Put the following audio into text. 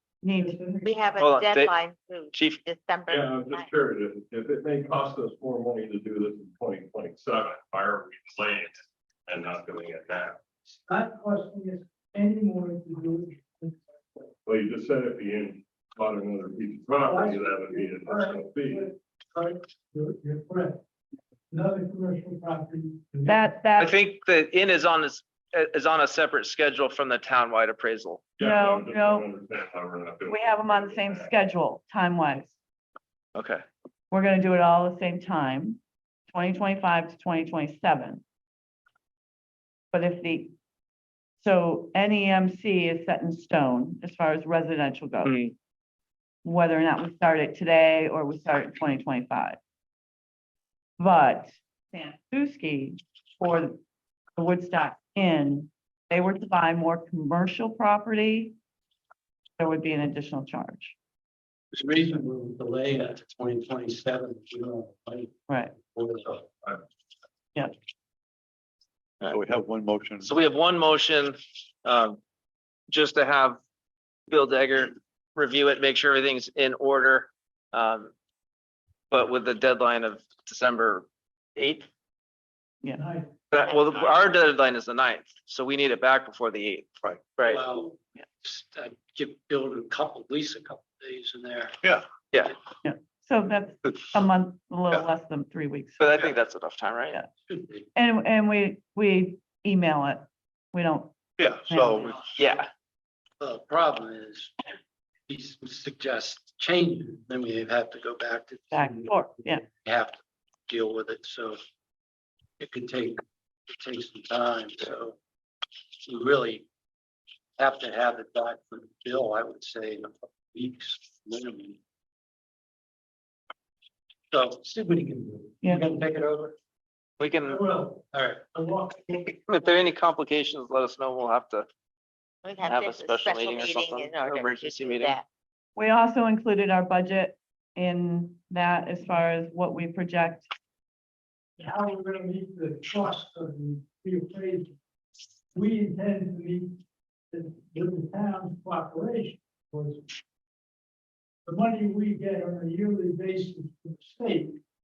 need, we have Hold a on, they- deadline to Chief, December. Yeah, I'm just 9th. curious, if if it may cost us more money to do this in twenty twenty-seven, why are we late and not doing it now? It's not costing us any more to do it. Well, you just said if you bought another piece of property, that would be an additional fee. Sorry, you're, you're correct. Another commercial property. that, I that, think the in is on this, is on a separate schedule from the townwide appraisal. Yeah, No, I'm just no. don't understand why we're not doing we it. have them on the same schedule, time-wise. Okay. We're gonna do it all at the same time, twenty twenty-five to twenty twenty-seven. But if the, so NEMC is set in stone as far as residential goes, Hmm. whether or not we start it today or we start in twenty twenty-five. But Sandusky for the Woodstock Inn, they were to buy more commercial property, there would be an additional charge, There's a reason we will delay that to twenty twenty-seven, if you don't, like, right? for the, So we have one motion. So we have one motion, um, just to have Bill Dagger review it, make sure everything's in order. Um, but with the deadline of December eighth, Nice. that, well, our deadline is the ninth, so we need it back before the eighth. Right. Right, well, I give Bill a couple, at least a couple days in there. So that's It's- a month, a little Yeah. less than three weeks. but I think that's enough time, right? Yeah. Should be. And, and we, we email it. We don't, Yeah, so we- Yeah, The problem is, he suggests changes, then we have to go back to. Back and forth, yeah. We Have to deal with it, so it can take, it takes some time, so you really have to have it back from Bill, I would say, in a couple weeks minimum. So see what he can do. Yeah. You gonna take it over? we I can, will, All right. I walk. if there are any complications, let us know. We'll have to, We have have a this special as special meeting or meeting something, in order to emergency do meeting. that. we also included our budget in that as far as what we project. How we're gonna meet the cost of the reappraisal. We intend to meet the, with the town's cooperation. was The money we get on a yearly basis from the state